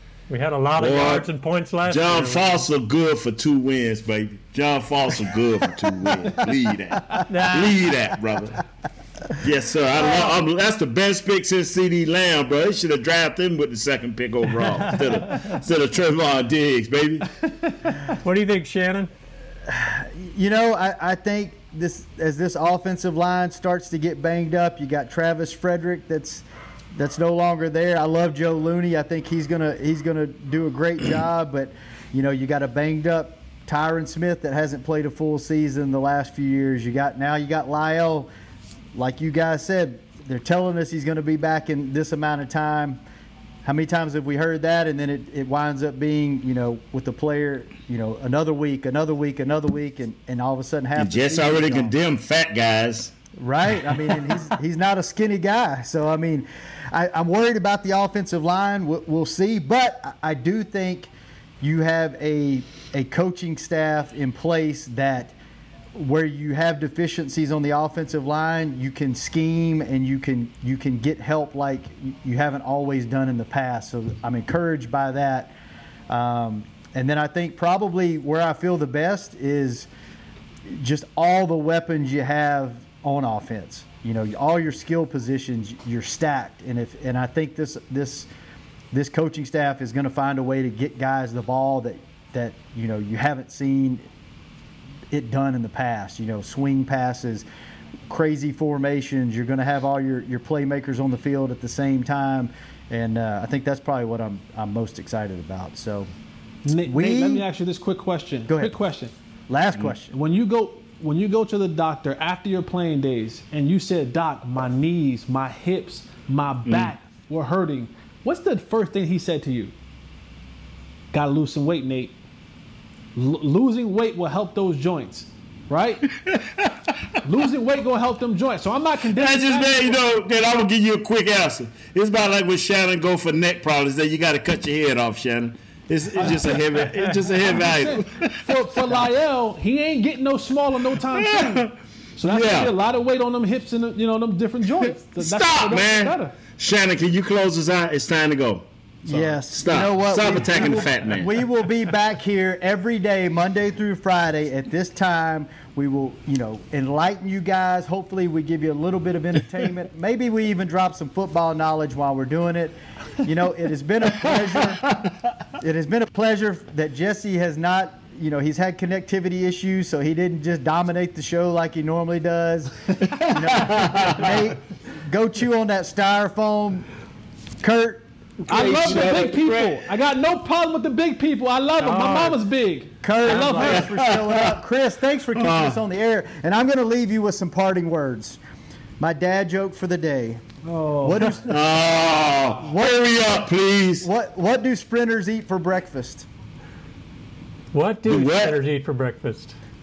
we had a lot of boy, yards and points last John year. John Foster good for two wins, baby. John Foster good for two wins. Lead that. Lead that, brother. Yes, sir. I love, I'm, um, um, that's the best pick since CeeDee Lamb, bro. They should have drafted him with the second pick overall instead of instead of Trevon Diggs, baby. What do you think, Shannon? You know, I, I think this as this offensive line starts to get banged up, you got Travis Frederick that's that's no longer there. I love Joe Looney. I think he's gonna he's gonna do a great job, but you know, you got a banged up Tyron Smith that hasn't played a full season the last few years. You got now you got La'el, like you guys said, they're telling us he's gonna be back in this amount of time. How many times have we heard that? And then it, it winds up being, you know, with the player, you know, another week, another week, another week, and, and all of a sudden half. And Jess already condemned fat guys. Right. I mean, and he's he's not a skinny guy. So I mean, I, I'm worried about the offensive line. We'll, we'll see, but I, I do think you have a a coaching staff in place that where you have deficiencies on the offensive line, you can scheme and you can you can get help like you haven't always done in the past. So I'm encouraged by that. Um, and then I think probably where I feel the best is just all the weapons you have on offense. You know, all your skill positions, you're stacked. And if and I think this this this coaching staff is going to find a way to get guys the ball that that you know you haven't seen it done in the past. You know, swing passes, crazy formations. You're going to have all your your playmakers on the field at the same time, and uh, I think that's probably what I'm I'm most excited about. So, Nate, we Nate, let me ask you this quick question. Go ahead. Quick question. last question. When you go when you go to the doctor after your playing days and you said, "Doc, my knees, my hips, my Mm. back were hurting," what's the first thing he said to you? Got to lose some weight, Nate. L- losing weight will help those joints, right? losing weight gonna help them joints. So I'm not condemning. That's just that. there, you know. Then I'm gonna give you a quick answer. It's about like when Shannon go for neck problems. That you got to cut your head off, Shannon. It's, it's just a heavy. It's just a heavy item. for, for La'el, he ain't getting no smaller no time soon. So that's Yeah. a lot of weight on them hips and you know them different joints. That's Stop, man. Shannon, can you close us out? It's time to go. Yes. Stop. You know what? Stop We- attacking we will- fat man. We will be back here every day, Monday through Friday at this time. We will, you know, enlighten you guys. Hopefully, we give you a little bit of entertainment. Maybe we even drop some football knowledge while we're doing it. You know, it has been a pleasure. it has been a pleasure that Jesse has not. You know, he's had connectivity issues, so he didn't just dominate the show like he normally does. You know, Nate, go chew on that styrofoam. Kurt, I love the big people. Brett. I got no problem with the big people. I love them. My oh, mama's big. Kurt, I love thanks her. for showing up. Chris, thanks for keeping oh. us on the air. And I'm going to leave you with some parting words. My dad joke for the day. Oh. What do, Oh, hurry up, please. what, what do sprinters eat for breakfast? What do what? sprinters eat for breakfast?